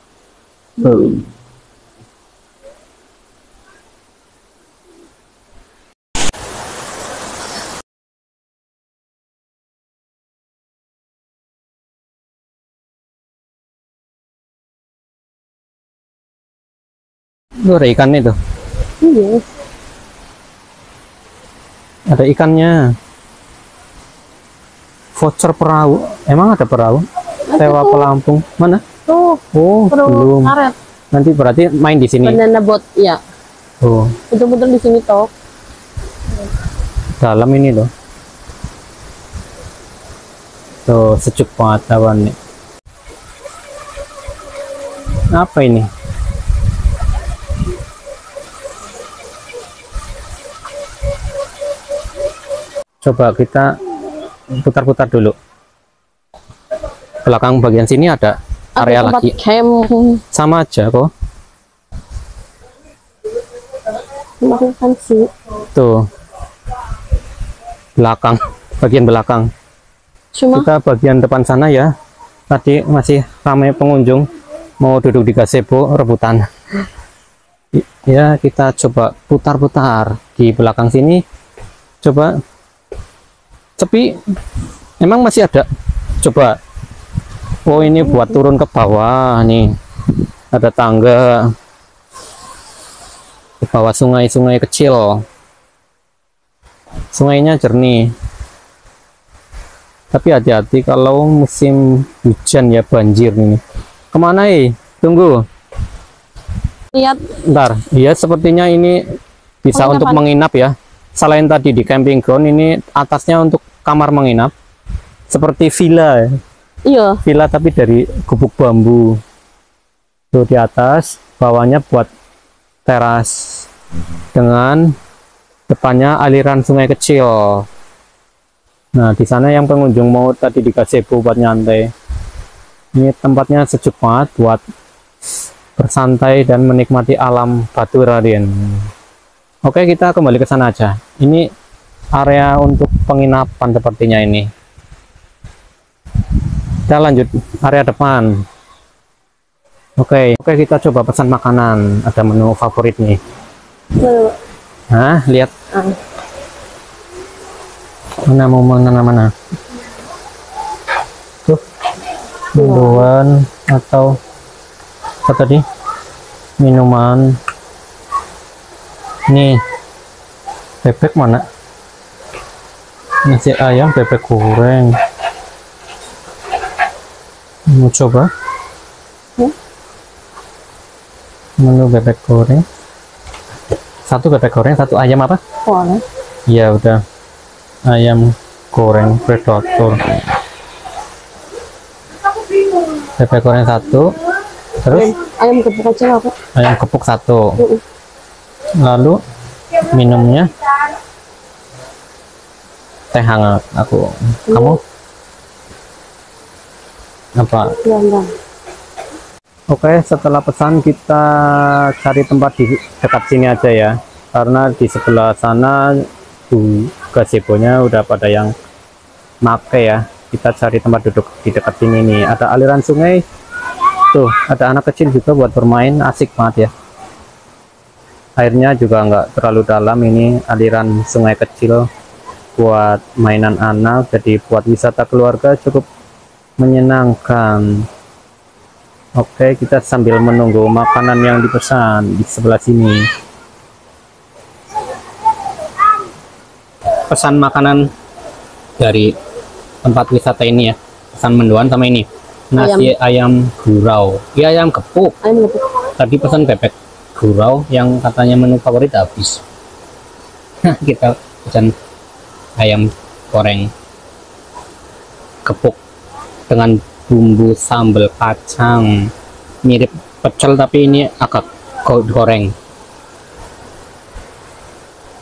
Itu ada ikan itu. iya Ada ikannya. Voucher perahu. Emang ada perahu? Sewa pelampung. Mana? tuh Oh, perlu belum. karet Nanti berarti main di sini. banana boat ya Oh, putar-putar di sini toh dalam ini loh. Tuh, sejuk banget awan nih. Apa ini? Coba kita putar-putar dulu. Belakang bagian sini ada area tempat lagi. camp Sama aja kok. sih Tuh. Belakang, bagian belakang. cuma kita bagian depan sana ya tadi masih ramai pengunjung mau duduk di gazebo rebutan ya kita coba putar-putar di belakang sini coba sepi emang masih ada. Coba oh ini buat turun ke bawah nih. Ada tangga ke bawah sungai-sungai kecil. Sungainya jernih. Tapi hati-hati kalau musim hujan ya banjir ini. Ke mana eh tunggu. Lihat. Ntar. Ya sepertinya ini bisa Penginapan. untuk menginap ya. Selain tadi di camping ground ini atasnya untuk kamar menginap seperti villa ya. iya. Villa tapi dari gubuk bambu. Tuh di atas bawahnya buat teras. Dengan depannya aliran sungai kecil. Nah di sana yang pengunjung mau tadi di gazebo buat nyantai. Ini tempatnya sejuk banget buat bersantai dan menikmati alam Batu Raden. Oke kita kembali ke sana aja. Ini area untuk penginapan sepertinya ini. Kita lanjut area depan. Oke oke kita coba pesan makanan. Ada menu favorit nih. Tuh. Hah, lihat. Ah. mana mau mana mana tuh. Mendoan atau apa tadi? Minuman. Nih. Bebek mana nasi ayam bebek goreng. Mau coba? Menu bebek goreng. Satu bebek goreng satu ayam apa? Boleh. Iya udah. Ayam goreng predator. Bebek goreng satu. Terus? Ayam gepuk aja lah Pak. ayam kepuk satu. Lalu minumnya teh hangat aku. Kamu? Apa? Iya, enggak. Oke, setelah pesan kita cari tempat di dekat sini aja ya. Karena di sebelah sana gazebo gazebonya udah pada yang make ya. Kita cari tempat duduk di dekat sini nih. Ada aliran sungai. Tuh ada anak kecil juga buat bermain. Asik banget ya. Airnya juga nggak terlalu dalam. Ini aliran sungai kecil buat mainan anak jadi buat wisata keluarga cukup menyenangkan Oke, kita sambil menunggu makanan yang dipesan di sebelah sini. Pesan makanan dari tempat wisata ini ya. Pesan mendoan sama ini. Nasi ayam, gurau. Ya ayam gepuk. Ayam gepuk. Tadi pesan bebek gurau yang katanya menu favorit habis. kita pesan ayam goreng gepuk dengan bumbu sambal kacang mirip pecel tapi ini agak goreng